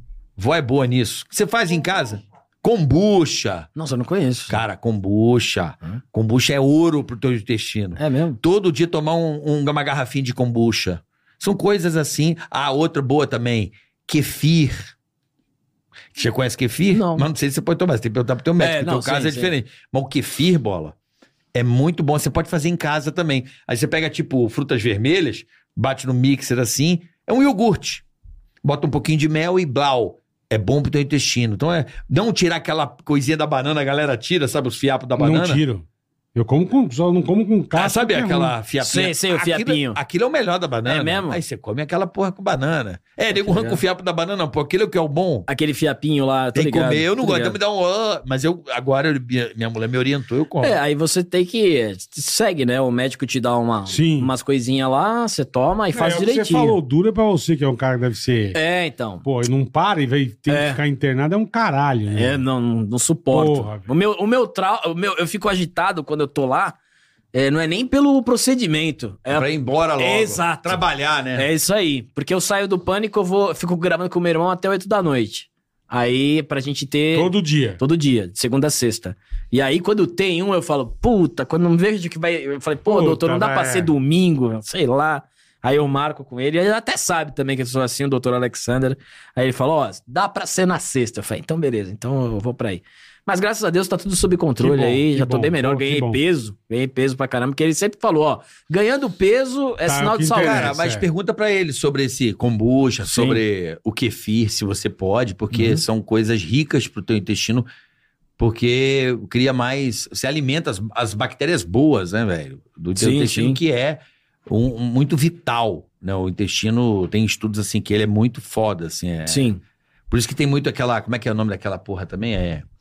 Vó é boa nisso. O que Você faz em casa? Kombucha. Nossa, eu não conheço. Cara, kombucha. Kombucha é ouro pro teu intestino. É mesmo? Todo dia tomar um- um- uma garrafinha de kombucha. São coisas assim. Ah, outra boa também. Kefir. Você conhece kefir? Não. Mas não sei se você pode tomar. Você tem que perguntar pro teu médico. É, porque não, o caso sim, é sim. diferente. Mas o kefir, bola, é muito bom. Você pode fazer em casa também. Aí você pega, tipo, frutas vermelhas, bate no mixer assim. É um iogurte. Bota um pouquinho de mel e blau. É bom pro teu intestino. Então é. Não tirar aquela coisinha da banana, a galera tira, sabe, os fiapos da banana. Não tiro. Eu como com, só não como com casca. Ah, sabe que é aquela ruim. fiapinha? Sei, sei, o Aquilo- fiapinho. Aquilo, é o melhor da banana. É mesmo? Tá Aí você come aquela porra com banana. É, nego arranca o fiapo da banana, pô. Aquilo que é o bom. Aquele fiapinho lá, tô Tem que ligado, comer, eu não tô gosto. Então ligado. me dá um... ah, Mas eu, agora, eu- minha, minha mulher me orientou, eu como. É, aí você tem que. Segue, né? O médico te dá uma, umas coisinhas lá, você toma e É, é faz o que direitinho. Você falou dura pra você, que é um cara que deve ser. É, então. Pô, e não para e vai ter que ficar internado, é um caralho. Né? É, não, não, não suporto. Porra, o meu, o meu trauma. Meu, eu fico agitado quando eu tô lá. é, não é nem pelo procedimento. É Pra ir embora logo. Exato. Trabalhar, né? É isso aí. Porque eu saio do pânico, eu vou, eu fico gravando com o meu irmão até 8 da noite. Aí, pra gente ter. Todo dia. Todo dia, de segunda a sexta. E aí, quando tem um, eu falo, puta, quando não vejo que vai. Eu falei, pô, Puta, doutor, não dá pra vai, é. ser domingo, sei lá. Aí eu marco com ele, ele até sabe também que eu sou assim, o doutor Alexander. Aí ele falou, ó, dá pra ser na sexta. Eu falei, então beleza, então eu vou pra aí. Mas graças a Deus tá tudo sob controle Que bom, aí, que já tô bom, bem melhor, pô, que ganhei bom. peso, ganhei peso pra caramba, porque ele sempre falou, ó, ganhando peso é Tá, sinal o que de saúde. interessa. Cara, mas é. pergunta pra ele sobre esse kombucha, Sim. sobre o kefir, se você pode, porque Uhum. são coisas ricas pro teu intestino, porque cria mais, você alimenta as, as bactérias boas, né, velho, do teu Sim, intestino, sim. que é um- um muito vital, né? O intestino tem estudos assim que ele é muito foda, assim, é. Sim. Por isso que tem muito aquela, como é que é o nome daquela porra também? É